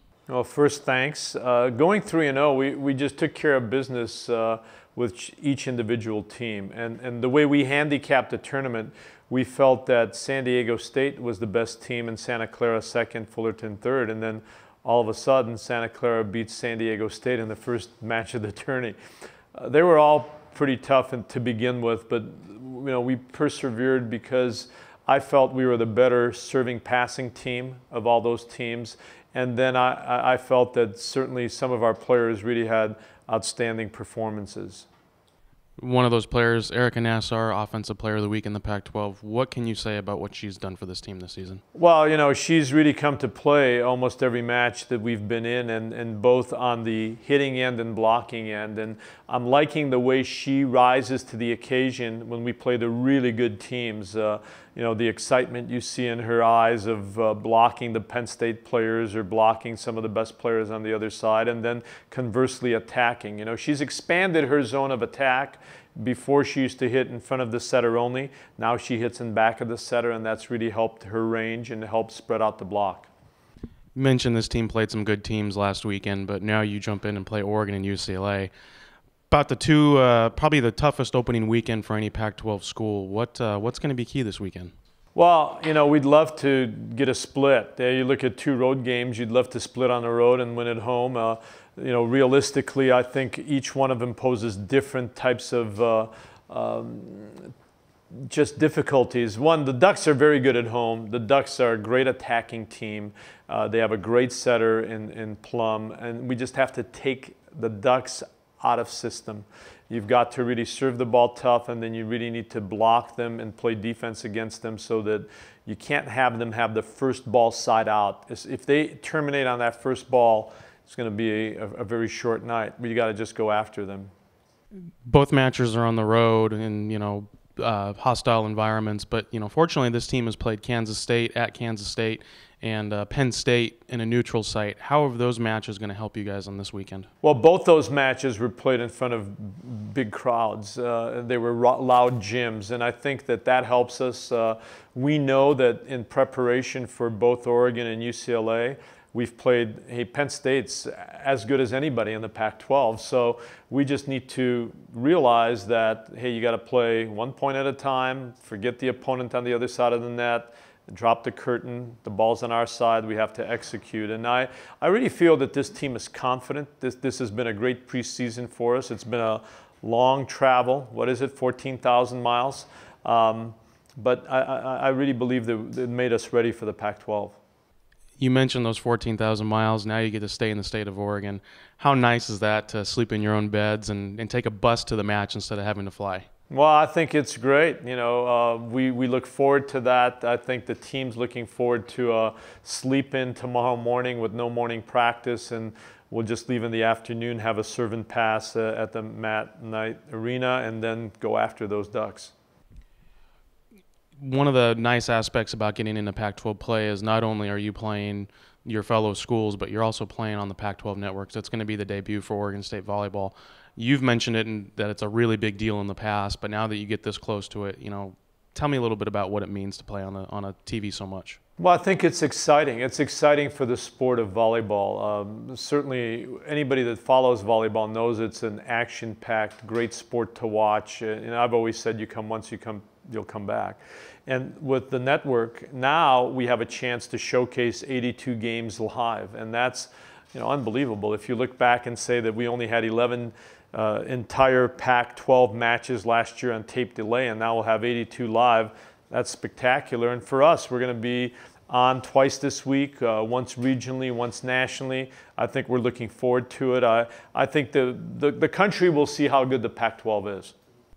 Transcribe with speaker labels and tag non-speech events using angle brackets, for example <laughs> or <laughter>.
Speaker 1: Well, first, thanks. Uh, going 3 0, we, we just took care of business uh, with each individual team. And, and the way we handicapped the tournament, we felt that San Diego State was the best team and Santa Clara second, Fullerton third. And then all of a sudden, Santa Clara beats San Diego State in the first <laughs> match of the tourney. Uh, they were all pretty tough to begin with, but you know, we persevered because I felt we were the better serving passing team of all those teams. And then I, I felt that certainly some of our players really had outstanding performances
Speaker 2: one of those players, Arica Nassar, Offensive Player of the Week in the Pac 12. What can you say about what she's done for this team this season?
Speaker 1: Well, you know, she's really come to play almost every match that we've been in, and, and both on the hitting end and blocking end. And I'm liking the way she rises to the occasion when we play the really good teams. Uh, you know, the excitement you see in her eyes of uh, blocking the Penn State players or blocking some of the best players on the other side, and then conversely attacking. You know, she's expanded her zone of attack. Before she used to hit in front of the setter only. Now she hits in back of the setter, and that's really helped her range and helped spread out the block.
Speaker 2: You mentioned this team played some good teams last weekend, but now you jump in and play Oregon and UCLA about the two, uh, probably the toughest opening weekend for any Pac-12 school. What uh, what's going to be key this weekend?
Speaker 1: Well, you know, we'd love to get a split. There, you look at two road games. You'd love to split on the road and win at home. Uh, you know, realistically, I think each one of them poses different types of uh, um, just difficulties. One, the Ducks are very good at home. The Ducks are a great attacking team. Uh, they have a great setter in, in Plum, and we just have to take the Ducks out of system. You've got to really serve the ball tough, and then you really need to block them and play defense against them so that you can't have them have the first ball side out. If they terminate on that first ball, it's going to be a, a very short night. You got to just go after them.
Speaker 2: Both matches are on the road, and you know uh, hostile environments. But you know, fortunately, this team has played Kansas State at Kansas State and uh, Penn State in a neutral site. How are those matches going to help you guys on this weekend?
Speaker 1: Well, both those matches were played in front of big crowds. Uh, they were loud gyms, and I think that that helps us. Uh, we know that in preparation for both Oregon and UCLA, we've played, hey, Penn State's as good as anybody in the Pac 12. So we just need to realize that, hey, you got to play one point at a time, forget the opponent on the other side of the net drop the curtain. The ball's on our side. We have to execute. And I, I really feel that this team is confident. This, this has been a great preseason for us. It's been a long travel. What is it, 14,000 miles? Um, but I, I, I, really believe that it made us ready for the Pac 12.
Speaker 2: You mentioned those 14,000 miles. Now you get to stay in the state of Oregon. How nice is that to sleep in your own beds and, and take a bus to the match instead of having to fly?
Speaker 1: Well, I think it's great. You know, uh, we, we look forward to that. I think the team's looking forward to uh, sleep in tomorrow morning with no morning practice, and we'll just leave in the afternoon, have a servant pass uh, at the Matt Knight Arena, and then go after those Ducks.
Speaker 2: One of the nice aspects about getting into Pac 12 play is not only are you playing your fellow schools, but you're also playing on the Pac 12 network. So it's going to be the debut for Oregon State Volleyball you've mentioned it and that it's a really big deal in the past, but now that you get this close to it, you know, tell me a little bit about what it means to play on a, on a TV so much.
Speaker 1: Well, I think it's exciting. It's exciting for the sport of volleyball. Um, certainly, anybody that follows volleyball knows it's an action-packed, great sport to watch. And I've always said, you come once, you come, you'll come back. And with the network, now we have a chance to showcase 82 games live, and that's you know unbelievable. If you look back and say that we only had 11 uh, entire Pac 12 matches last year on tape delay, and now we'll have 82 live. That's spectacular. And for us, we're going to be on twice this week, uh, once regionally, once nationally. I think we're looking forward to it. I, I think the, the, the country will see how good the Pac 12 is.